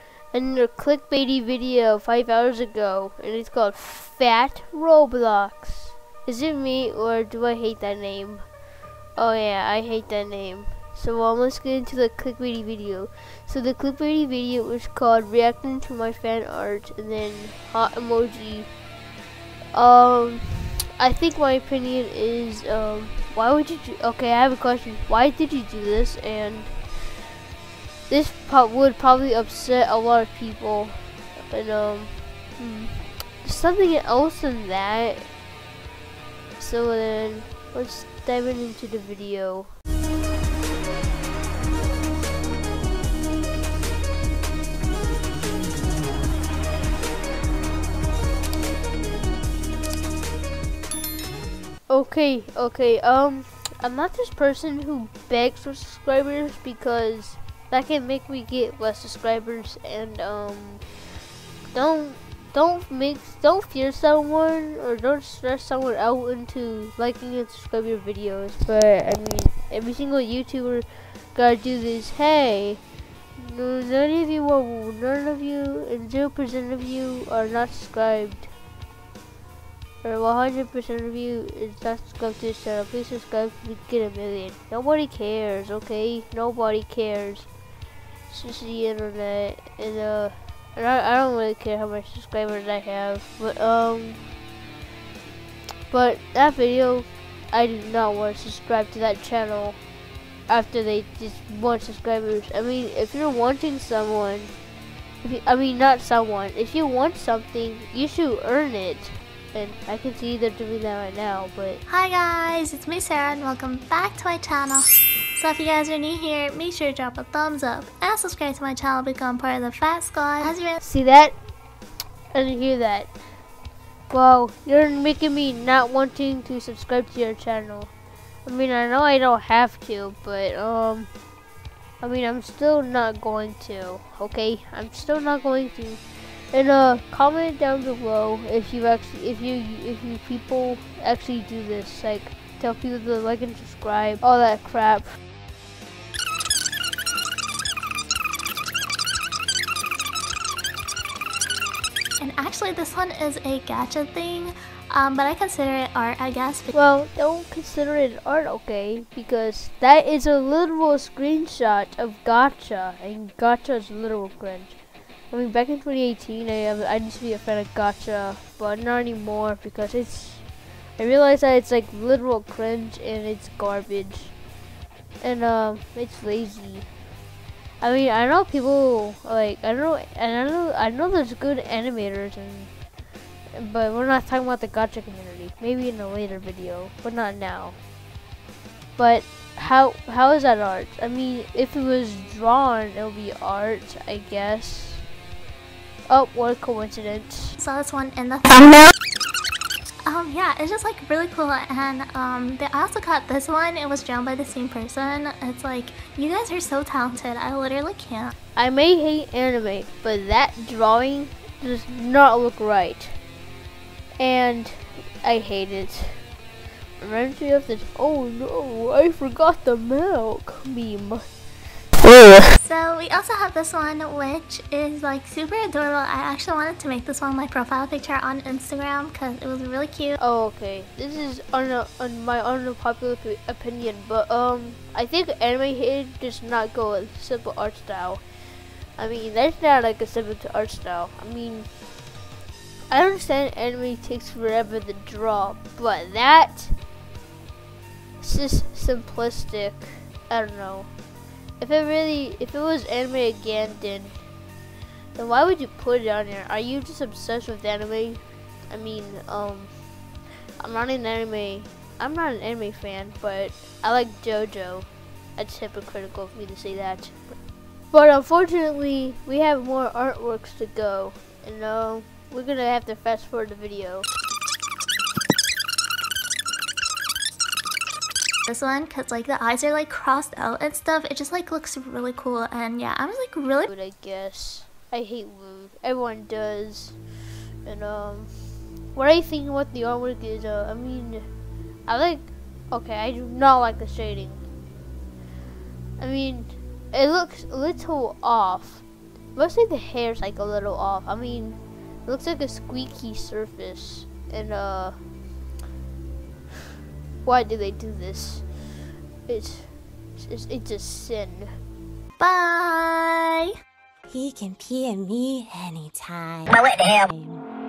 and a clickbaity video five hours ago, and it's called Phat Roblox. Is it me, or do I hate that name? Oh yeah, I hate that name. So um, let's get into the clickbaity video. So the clickbaity video was called Reacting to My Fan Art, and then hot emoji. Um, I think my opinion is um, why would you do, okay I have a question. Why did you do this? And this pro would probably upset a lot of people. And um hmm, something else than that. So then let's dive into the video Okay, okay, um, I'm not this person who begs for subscribers because that can make me get less subscribers and, um, don't, don't make, don't fear someone or don't stress someone out into liking and subscribing your videos, but, I mean, every single YouTuber gotta do this, hey, none of you, none of you, and 0% of you are not subscribed or 100% of you is not subscribed to this channel, please subscribe to get a million. Nobody cares, okay? Nobody cares. It's just the internet, and uh, and I, I don't really care how many subscribers I have, but um, but that video, I did not want to subscribe to that channel after they just want subscribers. I mean, if you're wanting someone, you, I mean not someone, if you want something, you should earn it and I can see they're doing that right now, but... Hi guys, it's me Sarah and welcome back to my channel. So if you guys are new here, make sure to drop a thumbs up and subscribe to my channel become part of the Fat Squad. As you see that? I didn't hear that. Well, you're making me not wanting to subscribe to your channel. I mean, I know I don't have to, but, um... I mean, I'm still not going to, okay? I'm still not going to. And uh, comment down below if you actually, if you, if you people actually do this, like tell people to like and subscribe, all that crap. And actually, this one is a gacha thing, um, but I consider it art, I guess. Well, don't consider it art, okay? Because that is a literal screenshot of gacha, and gacha is literal cringe. I mean, back in 2018, I, I used to be a fan of gacha, but not anymore because it's. I realized that it's like literal cringe and it's garbage, and um, it's lazy. I mean, I know people like I know, and I know I know there's good animators, and but we're not talking about the Gacha community. Maybe in a later video, but not now. But how how is that art? I mean, if it was drawn, it would be art, I guess. Oh, what a coincidence. Saw this one in the thumbnail. Um, yeah, it's just like really cool and um, they also got this one, it was drawn by the same person. It's like, you guys are so talented, I literally can't. I may hate anime, but that drawing does not look right. And I hate it. Reminds me of this, oh no, I forgot the milk meme. So we also have this one which is like super adorable. I actually wanted to make this one my profile picture on Instagram because it was really cute. Oh okay. This is on, a, on my unpopular opinion but um I think anime hate does not go with simple art style. I mean that's not like a simple art style. I mean I understand anime takes forever to draw but that is just simplistic. I don't know. If it really, if it was anime again, then, then why would you put it on there? Are you just obsessed with anime? I mean, um, I'm not an anime, I'm not an anime fan, but I like JoJo. It's hypocritical of me to say that. But unfortunately, we have more artworks to go, and uh, we're gonna have to fast forward the video. This one because like the eyes are like crossed out and stuff it just like looks really cool and yeah I was like really I guess I hate wood everyone does and um what I think about the artwork is uh I mean I like okay I do not like the shading I mean, it looks a little off. Mostly the hair's like a little off. I mean, it looks like a squeaky surface. And, uh, why do they do this? It's, it's, it's a sin. Bye! He can pee at me anytime.